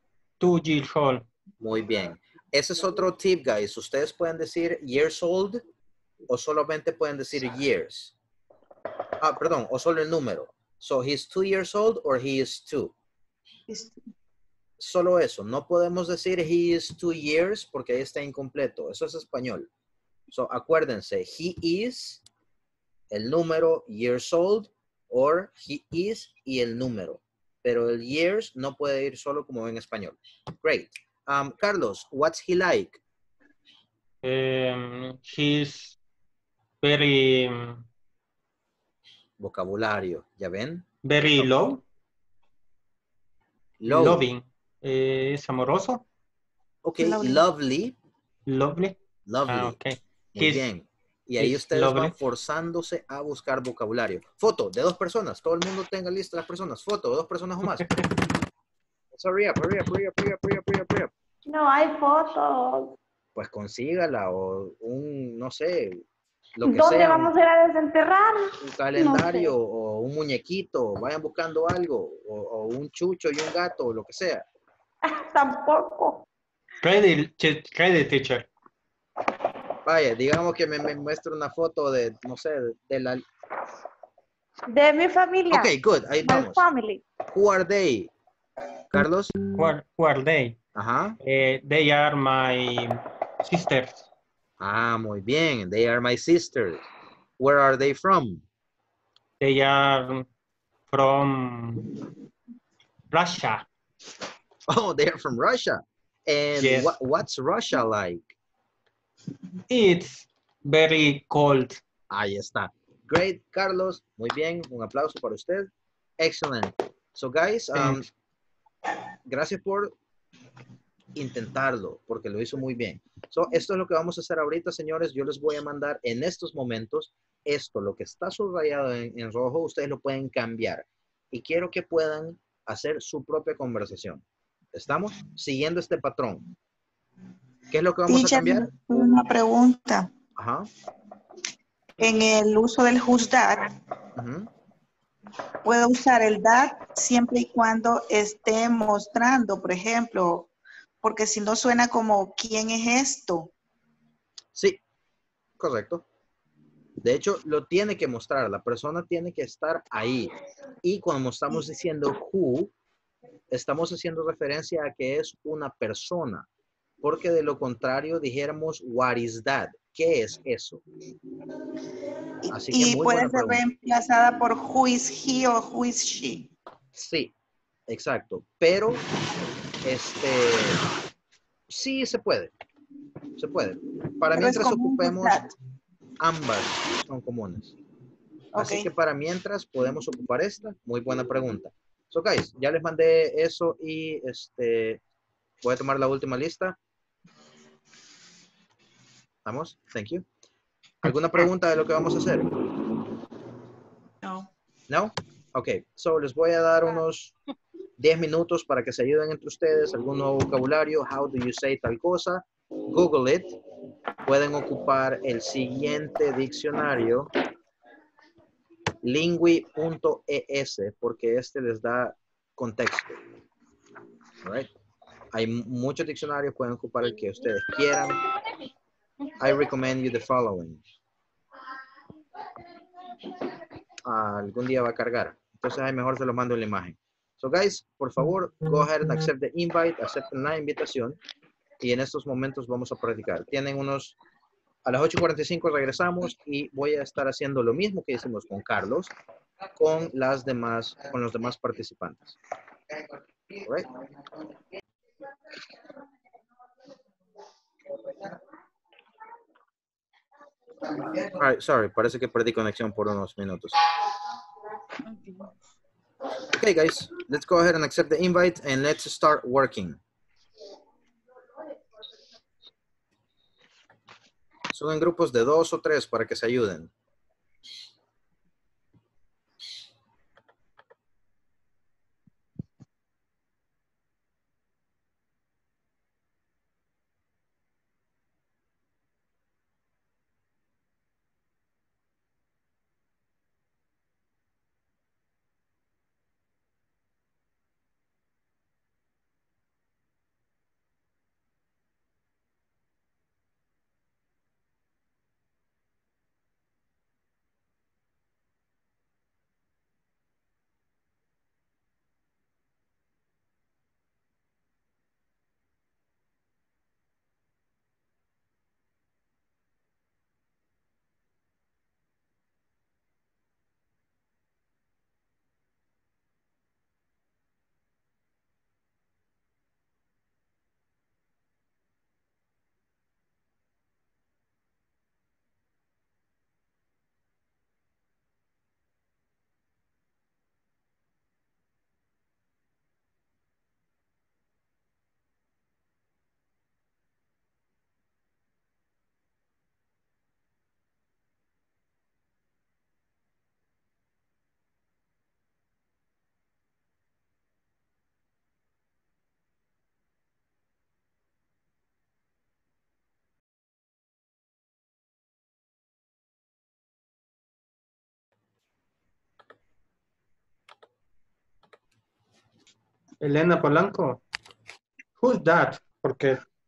two years old. Muy bien. Ese es otro tip, guys. Ustedes pueden decir years old o solamente pueden decir years. Ah, perdón, o solo el número. So he's two years old or he is two. Is- Solo eso. No podemos decir he is two years porque ahí está incompleto. Eso es español. So acuérdense, he is el número years old or he is y el número. Pero el years no puede ir solo como en español. Great. Um, Carlos, what's he like? Um, he's very, um, Vocabulario. ¿Ya ven? very low, Low. loving. Eh, es amoroso, Ok, Lovely. lovely. lovely. Lovely. Ah, ok. Muy He's- bien. Y ahí ustedes lovely. van forzándose a buscar vocabulario. Foto de dos personas. Todo el mundo tenga lista las personas. Foto de dos personas o más. Hurry up, hurry up, hurry up, hurry up, hurry up, hurry up, hurry up. No hay fotos. Pues consígala o un, no sé, lo que ¿Dónde sea. vamos a ir a desenterrar? Un calendario o un muñequito. Vayan buscando algo. O, o un chucho y un gato, o lo que sea. Tampoco. Ch- ready, teacher. Vaya, digamos que me, me muestra una foto de, no sé, de la... De mi familia. Ok, good. Ahí My vamos. family. Who are they? Carlos. Who are, who are they? Ajá. Eh, they are my sisters. Ah, muy bien. They are my sisters. Where are they from? They are from Russia. Oh, they are from Russia. And Yes. what's Russia like? It's very cold. Ahí está. Great, Carlos. Muy bien. Un aplauso para usted. Excellent. So, guys, um, gracias por intentarlo, porque lo hizo muy bien. So, esto es lo que vamos a hacer ahorita, señores. Yo les voy a mandar en estos momentos esto, lo que está subrayado en, en rojo, ustedes lo pueden cambiar. Y quiero que puedan hacer su propia conversación. ¿Estamos? Siguiendo este patrón. ¿Qué es lo que vamos a cambiar? una pregunta. Ajá. En el uso del who's that, puedo usar el that siempre y cuando esté mostrando, por ejemplo, porque si no suena como ¿quién es esto? Sí, correcto. De hecho, lo tiene que mostrar, la persona tiene que estar ahí. Y cuando estamos diciendo who, estamos haciendo referencia a que es una persona, porque de lo contrario dijéramos what is that, ¿qué es eso? Así que Y puede ser reemplazada por who is he o who is she. Sí, exacto. Pero, este, sí se puede, se puede. Para Pero mientras ocupemos ambas son comunes. Así que para mientras podemos ocupar esta. Muy buena pregunta. So, guys, ya les mandé eso y este voy a tomar la última lista. Vamos, thank you. ¿Alguna pregunta de lo que vamos a hacer? No. ¿No? Ok, so les voy a dar unos 10 minutos para que se ayuden entre ustedes. Algún nuevo vocabulario, how do you say tal cosa. Google it. Pueden ocupar el siguiente diccionario, lingui.es, porque este les da contexto. Right? Hay mu- muchos diccionarios, pueden ocupar el que ustedes quieran. I recommend you the following. Algún día va a cargar. Entonces, ahí mejor se los mando en la imagen. So, guys, por favor, go ahead and accept the invite, acepten la invitación. Y en estos momentos vamos a practicar. Tienen unos, a las 8.45 regresamos y voy a estar haciendo lo mismo que hicimos con Carlos. con las demás, con los demás participantes. Alright. Alright, sorry, parece que perdí conexión por unos minutos. Okay, guys, let's go ahead and accept the invite and let's start working. Son en grupos de dos o tres para que se ayuden. Elena Polanco. Who's that? Porque